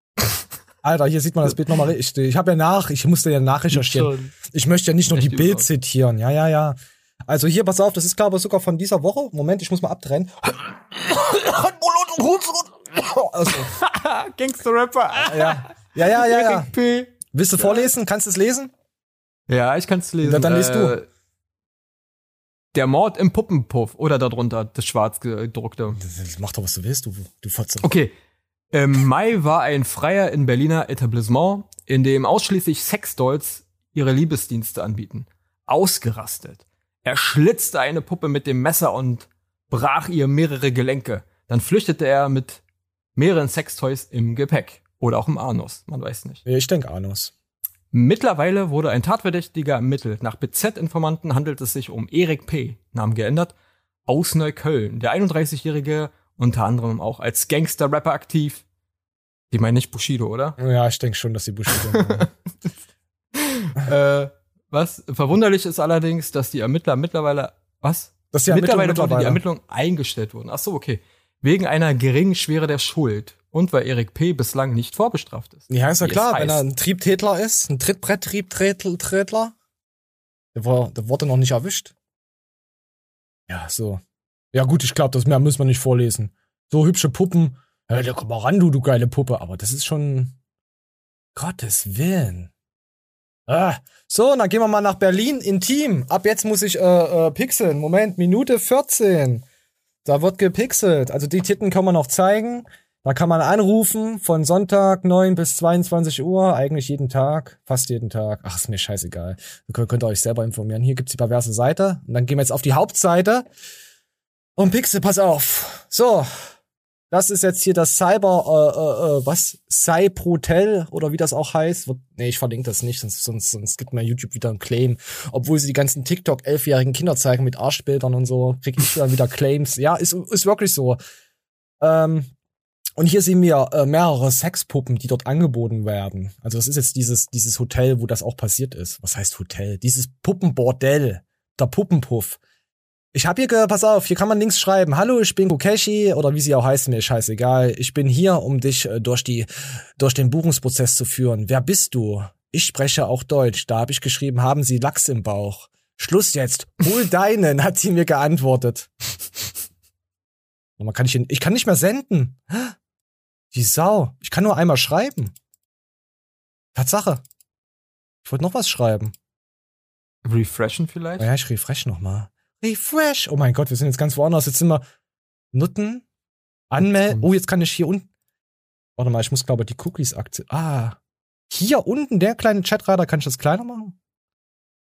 Alter, hier sieht man das Bild nochmal richtig. Ich habe ja nach, ich musste ja nachrecherchieren. Ich möchte ja nicht nur die Bild zitieren. Ja, ja, ja. Also hier, pass auf, das ist glaube ich sogar von dieser Woche. Moment, ich muss mal abtrennen. also. Gangster-Rapper. Ja, ja, ja, ja. ja. Willst du vorlesen? Kannst du es lesen? Ja, ich kann es lesen. Dann, dann liest äh, du. Der Mord im Puppenpuff oder darunter das schwarz gedruckte. Mach doch, was du willst, du, du Fotze. Okay, im Mai war ein Freier in Berliner Etablissement, in dem ausschließlich Sexdolls ihre Liebesdienste anbieten. Ausgerastet. Er schlitzte eine Puppe mit dem Messer und brach ihr mehrere Gelenke. Dann flüchtete er mit mehreren Sextoys im Gepäck. Oder auch im Anus, man weiß nicht. Ich denke Anus. Mittlerweile wurde ein Tatverdächtiger ermittelt. Nach BZ-Informanten handelt es sich um Erik P., Namen geändert, aus Neukölln. Der 31-Jährige unter anderem auch als Gangster-Rapper aktiv. Die meinen nicht Bushido, oder? Ja, ich denke schon, dass sie Bushido äh, Was verwunderlich ist allerdings, dass die Ermittler mittlerweile, was? Dass die mittlerweile, mittlerweile die Ermittlungen eingestellt wurden. Ach so, okay. Wegen einer geringen Schwere der Schuld. Und weil Erik P. bislang nicht vorbestraft ist. Ja, ist ja klar, wenn er ein Triebtätler ist, ein Trittbrett-Triebträtler, der, war, der wurde noch nicht erwischt. Ja, so. Ja gut, ich glaube, das mehr müssen wir nicht vorlesen. So hübsche Puppen. Ja, komm mal ran, du, du geile Puppe. Aber das ist schon Gottes Willen. Ah, so, dann gehen wir mal nach Berlin intim. Ab jetzt muss ich äh, äh, pixeln. Moment, Minute 14. Da wird gepixelt. Also die Titten kann man noch zeigen. Da kann man anrufen von Sonntag 9 bis 22 Uhr, eigentlich jeden Tag, fast jeden Tag. Ach, ist mir scheißegal. Ihr könnt, ihr euch selber informieren. Hier gibt's die perverse Seite. Und dann gehen wir jetzt auf die Hauptseite. Und Pixel, pass auf. So. Das ist jetzt hier das Cyber, äh, äh, äh was? Cyprotel oder wie das auch heißt. Nee, ich verlinke das nicht, sonst, sonst, sonst gibt mir YouTube wieder einen Claim. Obwohl sie die ganzen TikTok elfjährigen Kinder zeigen mit Arschbildern und so, krieg ich dann wieder Claims. Ja, ist, ist wirklich so. Ähm, und hier sehen wir äh, mehrere Sexpuppen, die dort angeboten werden. Also das ist jetzt dieses, dieses Hotel, wo das auch passiert ist. Was heißt Hotel? Dieses Puppenbordell. Der Puppenpuff. Ich hab hier, pass auf, hier kann man links schreiben, hallo, ich bin Kokeshi oder wie sie auch heißen, mir ist scheißegal. Ich bin hier, um dich äh, durch die, durch den Buchungsprozess zu führen. Wer bist du? Ich spreche auch Deutsch. Da habe ich geschrieben, haben Sie Lachs im Bauch? Schluss jetzt. Hol deinen, hat sie mir geantwortet. Man kann ich, ich kann nicht mehr senden. Die Sau. Ich kann nur einmal schreiben. Tatsache. Ich wollte noch was schreiben. Refreshen vielleicht? Ja, ich refresh noch mal. Refresh. Oh mein Gott, wir sind jetzt ganz woanders. Jetzt sind wir Nutten. Anmelden. Oh, jetzt kann ich hier unten. Warte mal, ich muss glaube die Cookies aktivieren. Ah. Hier unten, der kleine Chatreiter, kann ich das kleiner machen?